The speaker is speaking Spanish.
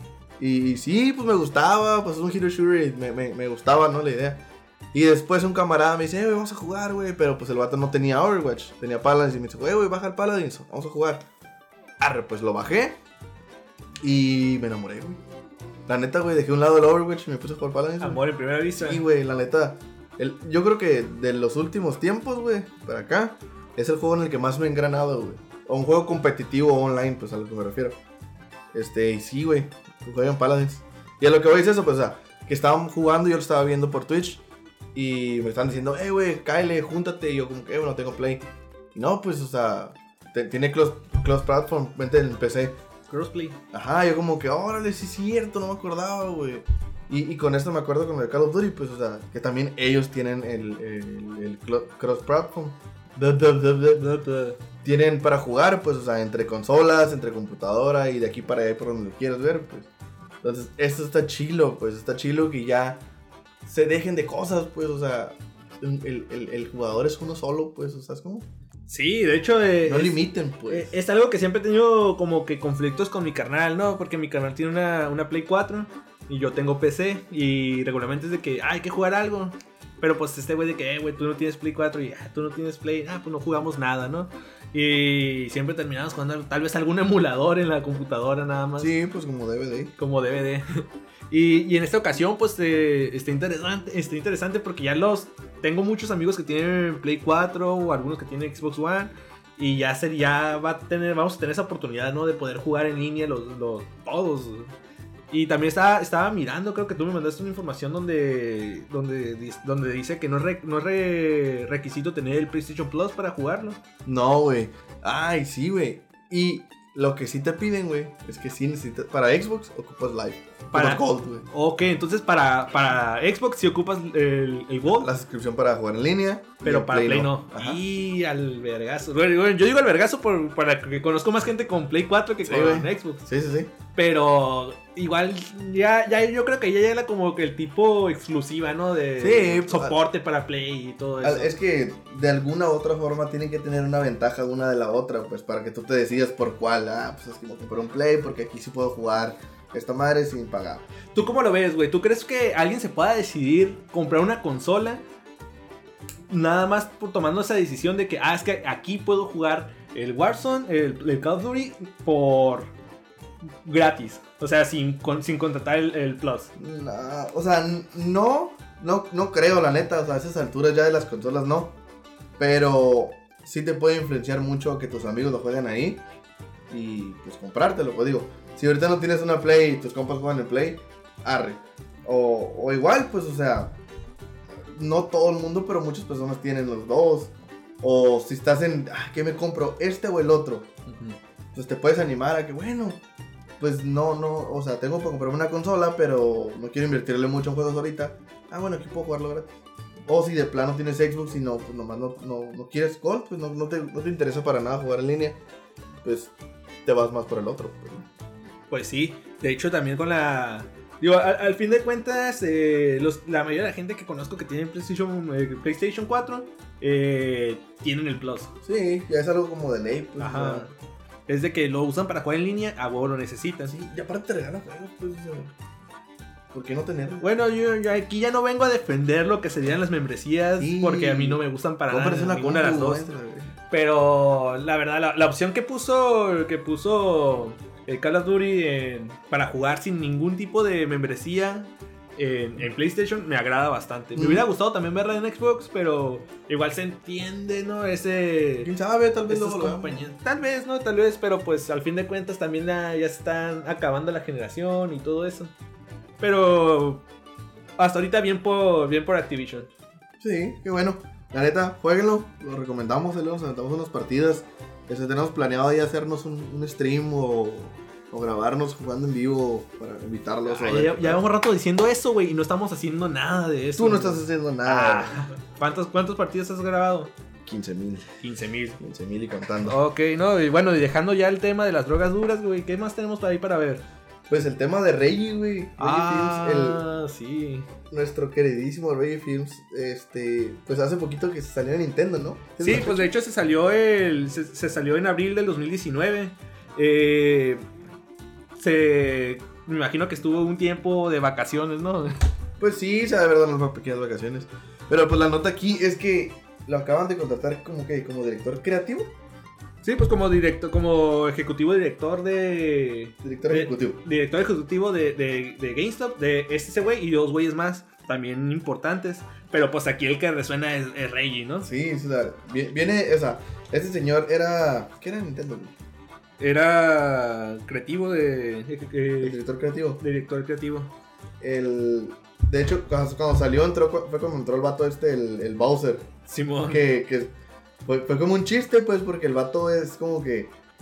Y sí, pues me gustaba. Pues es un hero shooter y me, me, me gustaba, ¿no? La idea. Y después un camarada me dice, eh, güey, vamos a jugar, güey. Pero pues el vato no tenía Overwatch. Tenía Paladins. Y me dice, güey, güey, baja el Paladins. Vamos a jugar. Arre, pues lo bajé. Y me enamoré, güey. La neta, güey, dejé a un lado el Overwatch y me puse a jugar Paladins. Amor en primera vista. Sí, güey, la neta. el- yo creo que de los últimos tiempos, güey, para acá, es el juego en el que más me he engranado, güey. O un juego competitivo online, pues a lo que me refiero. Este, y sí, güey, juegan Paladins. Y a lo que voy es eso, pues, o sea, que estaban jugando yo lo estaba viendo por Twitch. Y me están diciendo, eh, güey, cáele, júntate. Y yo, como que, eh, bueno, tengo play. Y no, pues, o sea, te- tiene cross, cross platform, vente en el PC. Crossplay. Ajá, yo como que, órale, sí es cierto, no me acordaba, güey. Y, y con esto me acuerdo con el Call of Duty, pues, o sea, que también ellos tienen el, el, el clo- cross-platform. Tienen para jugar, pues, o sea, entre consolas, entre computadora y de aquí para allá por donde quieras ver, pues. Entonces, esto está chilo, pues, está chilo que ya se dejen de cosas, pues, o sea, el, el, el jugador es uno solo, pues, o sea, es como, Sí, de hecho. eh, no es- limiten, pues. Eh, Es algo que siempre he tenido como que conflictos con mi carnal, ¿no? Porque mi carnal tiene una, una Play 4 y yo tengo PC y regularmente es de que "Ah, hay que jugar algo. Pero pues este güey de que, eh, güey, tú no tienes Play 4 y ah, tú no tienes Play, ah, pues no jugamos nada, ¿no? Y siempre terminamos jugando tal vez algún emulador en la computadora nada más. Sí, pues como DVD. Como DVD. Y, y en esta ocasión, pues eh, está, interesante, está interesante porque ya los. Tengo muchos amigos que tienen Play 4 o algunos que tienen Xbox One. Y ya, ser, ya va a tener, vamos a tener esa oportunidad, ¿no? De poder jugar en línea los, los, todos. Y también estaba, estaba mirando, creo que tú me mandaste una información donde, donde, donde dice que no es, re- no es re- requisito tener el PlayStation Plus para jugarlo. No, güey. Ay, sí, güey. Y lo que sí te piden, güey, es que sí necesitas. Para Xbox ocupas Live. Para- Gold, güey. Ok, entonces para, para Xbox si ocupas el, el Gold. La suscripción para jugar en línea. Pero para Play, no. Y al vergazo. Bueno, yo digo al vergazo por, para que conozco más gente con Play 4 que Sí, con. Xbox. Sí, sí, sí. Pero igual, ya, ya yo creo que ya era como que el tipo exclusiva, ¿no? De Sí, soporte para Play y todo eso. Es que de alguna u otra forma tienen que tener una ventaja una de la otra, pues para que tú te decidas por cuál. Ah, pues es que me compré un Play porque aquí sí puedo jugar esta madre sin pagar. ¿Tú cómo lo ves, güey? ¿Tú crees que alguien se pueda decidir comprar una consola nada más por tomando esa decisión de que, ah, es que aquí puedo jugar el Warzone, el, el Call of Duty por gratis. O sea, sin, con- sin contratar el, el Plus. Nah, o sea, no, no, no creo, la neta. O sea, a esas alturas ya de las consolas no. Pero sí te puede influenciar mucho que tus amigos lo jueguen ahí. Y pues comprártelo, pues digo. Si ahorita no tienes una Play y tus compas juegan en Play, arre. O, o igual, pues, o sea, no todo el mundo, pero muchas personas tienen los dos. O si estás en, ah, ¿qué me compro? ¿Este o el otro? pues te puedes animar a que, bueno, pues no, no, o sea, tengo para comprarme una consola, pero no quiero invertirle mucho en juegos ahorita. Ah, bueno, aquí puedo jugarlo gratis. O si de plano tienes Xbox y no, pues nomás no, no, no quieres Gold, pues no, no, te, no te interesa para nada jugar en línea, pues te vas más por el otro. pues. Pues sí, de hecho también con la... Digo, al, al fin de cuentas, eh, los- la mayoría de la gente que conozco que tiene PlayStation, eh, PlayStation 4 eh, tienen el Plus. Sí, ya es algo como de ley, pues. Ajá. Es de que lo usan para jugar en línea, a huevo lo necesitan. sí, y aparte te regalan juegos, pues. ¿Por qué no tenerlo? Bueno, yo, yo aquí ya no vengo a defender lo que serían las membresías, Sí. porque a mí no me gustan para nada una ninguna de las dos. Pero la verdad, la, la opción que puso que puso el Call of Duty para jugar sin ningún tipo de membresía en, en PlayStation me agrada bastante. Me Mm. hubiera gustado también verla en Xbox, pero igual se entiende, ¿no? Ese... ¿Quién sabe? Tal vez lo compañías. Tal vez, ¿no? Tal vez, pero pues al fin de cuentas también ya, ya están acabando la generación y todo eso. Pero hasta ahorita bien por, bien por Activision. Sí, qué bueno. La neta, jueguenlo, lo recomendamos, ahí nos aventamos unas partidas. Este, tenemos planeado ahí hacernos un, un stream o, o grabarnos jugando en vivo para invitarlos. Ah, ya, llevamos rato diciendo eso, güey, y no estamos haciendo nada de eso. Tú no estás haciendo nada. Ah, ¿cuántos, ¿Cuántos partidos has grabado? 15 mil, 15 mil. 15 mil y contando. Ok, no, y bueno, y dejando ya el tema de las drogas duras, güey, ¿qué más tenemos para ahí para ver? Pues el tema de Reggie, güey. Ah, sí. Films, el, nuestro queridísimo Reggie Films, este, pues hace poquito que salió en Nintendo, ¿no? ¿Es Sí, pues de hecho se salió el. Se, se salió en abril del 2019. Eh, se. Me imagino que estuvo un tiempo de vacaciones, ¿no? Pues sí, se ha de verdad unas pequeñas vacaciones. Pero pues la nota aquí es que lo acaban de contratar como que como director creativo. Sí, pues como director, como ejecutivo director de. Director de- ejecutivo. Director ejecutivo de, de, de GameStop, de este güey y dos güeyes más, también importantes. Pero pues aquí el que resuena es, es Reggie, ¿no? Sí, o sea, vi- viene, o sea, este señor era, ¿qué era Nintendo? güey? Era creativo de. director creativo. director creativo. El, de hecho, cuando, salió, entró, fue cuando entró el vato este, el, el Bowser. Simón. Que, que fue, fue como un chiste, pues, porque el vato es como que